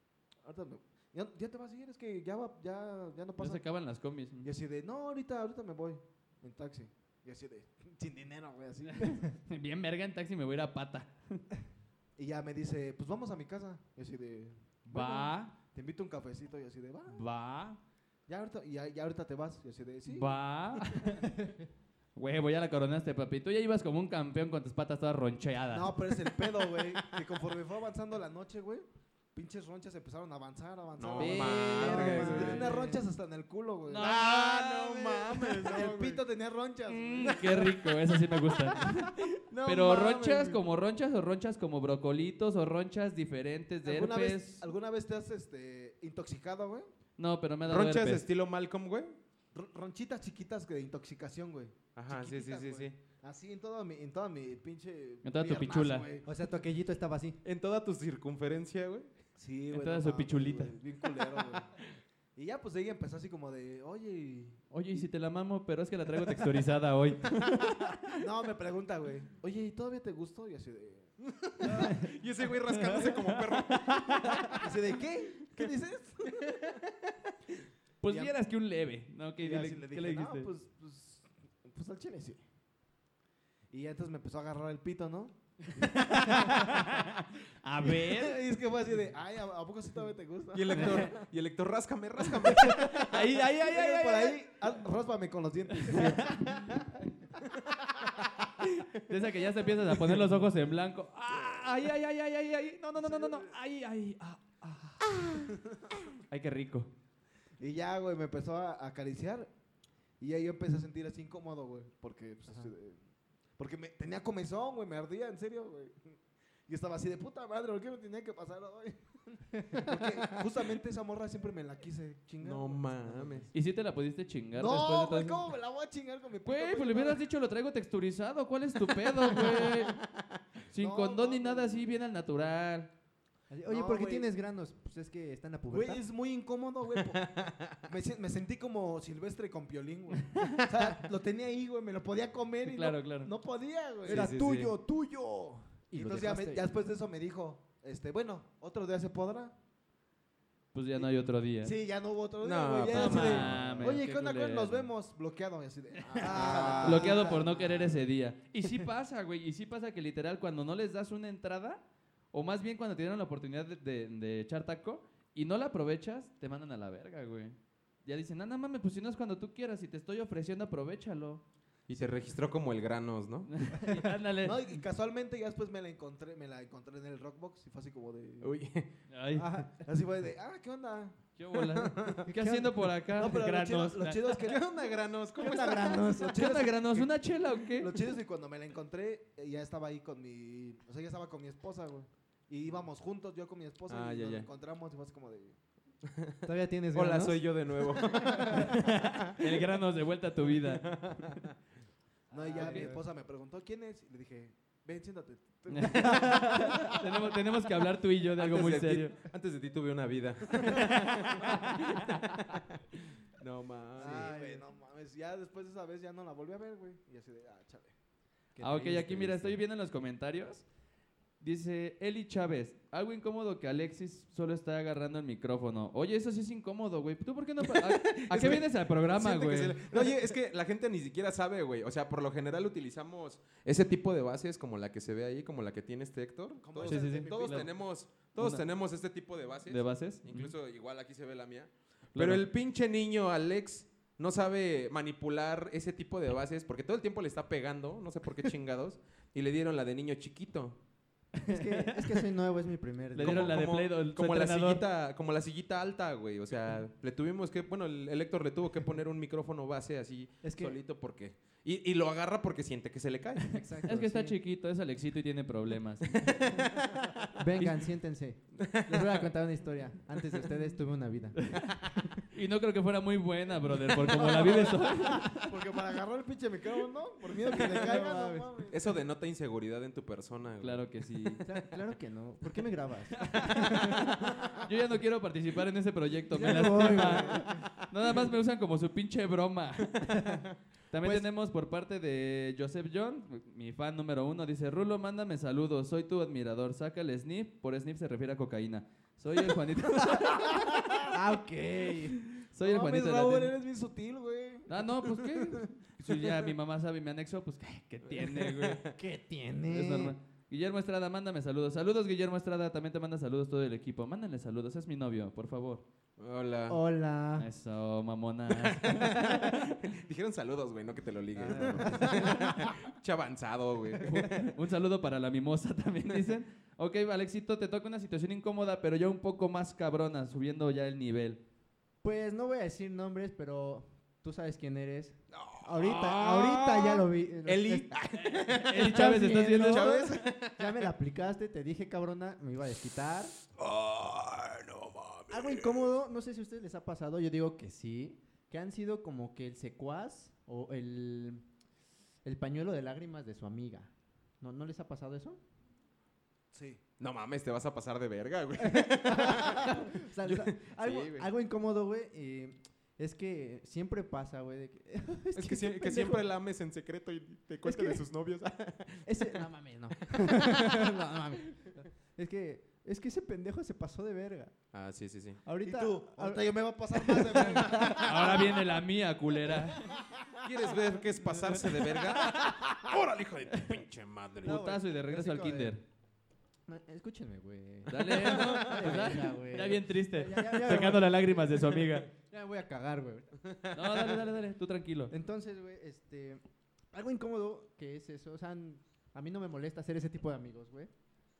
ahorita me- ya, ya te vas a ir, es que ya, va, ya, ya no No pasa. se acaban las combis. Y así de, no, ahorita, ahorita me voy, en taxi. Y así de, sin dinero, güey, así. Bien verga en taxi, me voy a ir a pata. y ya me dice, pues vamos a mi casa. Y así de, Va, te invito a un cafecito. Y así de, va, va, ya ahorita, y ya, ya ahorita te vas. Y así de, sí. va. Huevo, ya la coronaste, papi. Tú ya ibas como un campeón con tus patas todas roncheadas. No, pero es el pedo, güey. Que conforme fue avanzando la noche, güey, pinches ronchas empezaron a avanzar, a avanzar. No a avanzar. mames, Sí, güey. Tenía ronchas hasta en el culo, güey. Ah, no mames, el pito tenía ronchas. Mm, qué rico, eso sí me gusta. Pero ronchas como ronchas o ronchas como brocolitos o ronchas diferentes de ¿Alguna herpes. vez, ¿Alguna vez te has este, intoxicado, güey? No, pero me ha dado ¿Ronchas herpes. estilo Malcolm, güey? R- Ronchitas chiquitas que de intoxicación, güey. Ajá, sí, sí, Chiquititas, sí, güey. sí. Así en toda mi, en toda mi pinche. En toda tu piernazo, pichula. güey. O sea, tu aquellito estaba así. En toda tu circunferencia, güey. Sí, En güey, toda no su mames, pichulita. güey, Bien culero, güey. Y ya, pues ella empezó así como de, oye. Oye, y si te la mamo, pero es que la traigo texturizada hoy. No, me pregunta, güey. Oye, ¿y todavía te gustó? Y así de. Y ese güey rascándose como perro. Así de qué? ¿Qué dices? Pues Ya. vieras que un leve. No, ¿qué, Y ya dile- sí le qué dije, le no, dijiste? pues, pues, pues al chile sí. Y ya entonces me empezó a agarrar el pito, ¿no? A ver, y es que fue así de, ay, ¿a, a poco sí todavía te gusta? Y el lector, y el lector, ráscame, ráscame. ahí, ahí, ahí, ahí, por ahí, ahí, ah, rózpame con los dientes. ahí. De esa que ya te empiezas a poner los ojos en blanco. Ah, Ay, ay, ay, ay, ay, ay. No, no, no, no, no, no. Ay, ay, ah, ah. Ay, qué rico. y ya, güey, me empezó a, a acariciar. Y ahí yo empecé a sentir así incómodo, güey. Porque, pues, así de- porque me, tenía comezón, güey, me ardía, en serio, güey. Y estaba así de puta madre, ¿por qué me tenía que pasar hoy? Porque justamente esa morra siempre me la quise chingar. No güey. mames. ¿Y si te la pudiste chingar después No, de todo güey, eso? ¿cómo me la voy a chingar con mi puto Güey, pues le pito? hubieras dicho, lo traigo texturizado. ¿Cuál es tu pedo, güey? Sin No, condón ni no, nada güey. así, bien al natural. Así, Oye, No, ¿por qué güey. tienes granos? Pues es que están a Güey, pubertad. es muy incómodo, güey. po- me, sen- me sentí como silvestre con piolín, güey. O sea, lo tenía ahí, güey, me lo podía comer y Claro, no, claro. no podía, güey. Sí, Era sí, sí. tuyo, tuyo. Y Y lo entonces ya, me- dejaste. ya después de eso me dijo, este, bueno, ¿otro día se podrá? Pues ya no hay otro día. Sí, ya no hubo otro día, No, güey. ya no así de, mames, Oye, Este, qué ¿qué onda? güey? culero. Nos vemos. Bloqueado. Y así de, Ah. Bloqueado por no querer ese día. Y sí pasa, güey. Y sí pasa que literal cuando no les das una entrada, o más bien cuando te dieron la oportunidad de, de- de echar taco, y no la aprovechas, te mandan a la verga, güey. Ya dicen, ah, no mames, pues si no es cuando tú quieras, si te estoy ofreciendo, aprovechalo. Y se registró como el granos, ¿no? Y ándale. No, y casualmente ya después me la encontré, me la encontré en el Rockbox y fue así como de. Uy, Ay, Ajá, así fue de, ah, ¿qué onda? qué bola. ¿Qué haciendo por acá? No, pero lo chido, Ah, granos. lo chido es que. ¿qué onda, granos? ¿Cómo onda, estás? granos? Lo ¿Qué chido, onda, es, granos? ¿Una chela o qué? lo chido es que cuando me la encontré, eh, ya estaba ahí con mi. O sea, ya estaba con mi esposa, güey. Y íbamos juntos, yo con mi esposa, Ah, y ya, nos ya. encontramos y fue así como de. Todavía tienes Hola, granos? soy yo de nuevo. El granos de vuelta a tu vida. No, y ya Ah, mi ok. esposa me preguntó quién es. Y le dije, ven, siéntate. tenemos, tenemos que hablar tú y yo de algo Antes muy de ti- serio. antes de ti tuve una vida. no mames. Ay, güey, no mames. Ya después de esa vez ya no la volví a ver, güey. Y así de, ah, chale. Qué Ah, ok, triste, aquí mira, dice. estoy viendo en los comentarios. Dice Eli Chávez, algo incómodo que Alexis solo está agarrando el micrófono. Oye, eso sí es incómodo, güey. ¿Tú por qué no? pa- ¿A, a qué vienes al programa, Siente que güey? se le- No, oye, es que la gente ni siquiera sabe, güey. O sea, por lo general utilizamos ese tipo de bases como la que se ve ahí, como la que tiene este Héctor. Como Todos, esas Sí, sí, de sí. mi todos pila. tenemos, todos Una. tenemos este tipo de bases. ¿De bases? Incluso igual aquí se ve la mía. Ujú, Pero claro. el pinche niño Alex no sabe manipular ese tipo de bases porque todo el tiempo le está pegando, no sé por qué chingados, y le dieron la de niño chiquito. Es que, es que soy nuevo, es mi primer. Le día. dieron la de Play, el- su como la entrenador. sillita, como la sillita alta, güey. O sea, le tuvimos que, bueno, el, el Héctor le tuvo que poner un micrófono base así Es que- solito porque y, y lo agarra porque siente que se le cae. Exacto, Es que está sí. chiquito, es Alexito y tiene problemas. Vengan, siéntense. Les voy a contar una historia. Antes de ustedes tuve una vida. y no creo que fuera muy buena, brother, por como la vives hoy. Porque para agarrar el pinche micrófono, por miedo que le caiga, no mames. mames. Eso denota inseguridad en tu persona, güey. Claro que sí. Cla- claro que no. ¿Por qué me grabas? Yo ya no quiero participar en ese proyecto, me Ya me voy, lastima. Nada más me usan como su pinche broma. También Pues- tenemos por parte de Joseph John, mi fan número uno, dice, Rulo, mándame saludos, soy tu admirador, saca el snip, por snip se refiere a cocaína. Soy el Juanito. ah, ok. soy el No mames, Juanito. de la Raúl, tele. eres bien sutil, güey. Ah, no, pues qué. Si ya mi mamá sabe y me anexo, pues qué, qué tiene, güey. ¿Qué tiene? Es normal. Guillermo Estrada, mándame saludos. Saludos, Guillermo Estrada. También te manda saludos todo el equipo. Mándale saludos. Es mi novio, por favor. Hola. Oh. Hola. Eso, mamona. Dijeron saludos, güey, no que te lo ligues. Ah, Che avanzado, güey. Un saludo para la mimosa también, dicen. Ok, Alexito, te toca una situación incómoda, pero ya un poco más cabrona, subiendo ya el nivel. Pues no voy a decir nombres, pero tú sabes quién eres. Ahorita, ahorita ya lo vi. este, Eli. Eli Chávez, ¿estás viendo esto? Chávez? Ya me la aplicaste, te dije, cabrona, me iba a desquitar. Ay, no mames. Algo incómodo, no sé si a ustedes les ha pasado, yo digo que sí, que han sido como que el secuaz o el, el pañuelo de lágrimas de su amiga. ¿No, ¿No les ha pasado eso? Sí. No mames, te vas a pasar de verga, güey. O sea, o sea, algo, güey. algo incómodo, güey, eh, es que siempre pasa, güey, de que... Es que, este sie- que pendejo- siempre la ames en secreto y te cuenta que- de sus novios. Ese, no mames, no. no, no mames. Es que, es que ese pendejo se pasó de verga. Ah, sí, sí, sí. ¿Y Ahorita... tú? a- Ahorita yo me va a pasar más de verga. Ahora viene la mía, culera. ¿Quieres ver qué es pasarse de verga? ¡Órale, hijo de tu pinche madre! No, Putazo y de regreso al Clásico de- kinder. no, escúchenme, güey. Dale, ¿no? Pues da- venga, güey. ya bien Ya, triste. ya, ya me voy- Sacando las lágrimas de su amiga. ya me voy a cagar, güey. No, dale, dale, dale, tú tranquilo. Entonces, güey, este. Algo incómodo que es eso. O sea, n- a mí no me molesta ser ese tipo de amigos, güey.